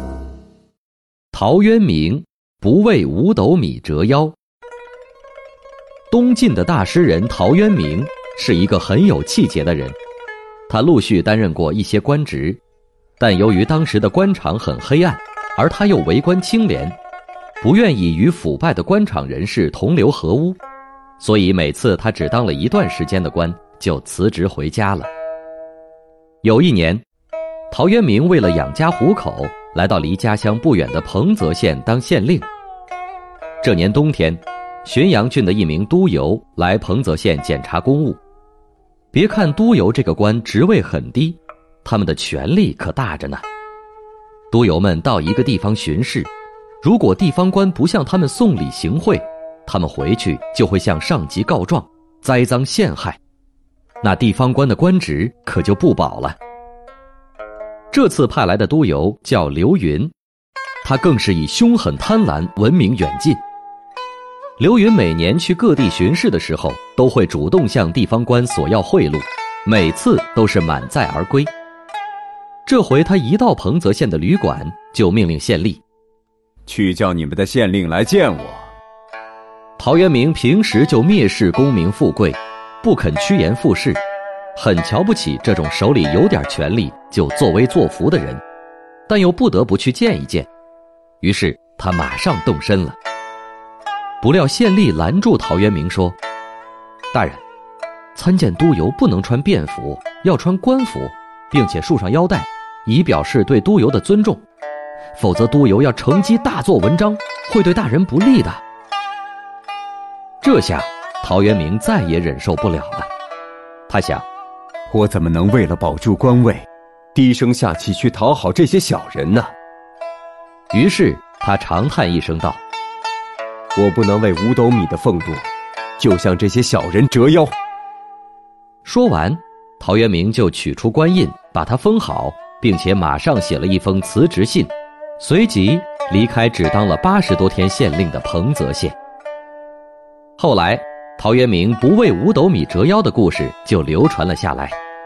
陶渊明不为五斗米折腰。东晋的大诗人陶渊明是一个很有气节的人，他陆续担任过一些官职，但由于当时的官场很黑暗，而他又为官清廉，不愿意与腐败的官场人士同流合污，所以每次他只当了一段时间的官，就辞职回家了。有一年，陶渊明为了养家糊口，来到离家乡不远的彭泽县当县令。这年冬天，浔阳郡的一名督邮来彭泽县检查公务。别看督邮这个官职位很低，他们的权力可大着呢。督邮们到一个地方巡视，如果地方官不向他们送礼行贿，他们回去就会向上级告状，栽赃陷害。那地方官的官职可就不保了。这次派来的督邮叫刘云，他更是以凶狠贪婪闻名远近。刘云每年去各地巡视的时候，都会主动向地方官索要贿赂，每次都是满载而归。这回他一到彭泽县的旅馆，就命令县吏：“去叫你们的县令来见我。”陶渊明平时就蔑视功名富贵。不肯趋炎附势，很瞧不起这种手里有点权力就作威作福的人，但又不得不去见一见，于是他马上动身了。不料县吏拦住陶渊明说：“大人，参见督邮不能穿便服，要穿官服，并且束上腰带，以表示对督邮的尊重，否则督邮要乘机大做文章，会对大人不利的。”这下。陶渊明再也忍受不了了，他想：我怎么能为了保住官位，低声下气去讨好这些小人呢？于是他长叹一声道：“我不能为五斗米的俸禄，就向这些小人折腰。”说完，陶渊明就取出官印，把它封好，并且马上写了一封辞职信，随即离开只当了八十多天县令的彭泽县。后来。陶渊明不为五斗米折腰的故事就流传了下来。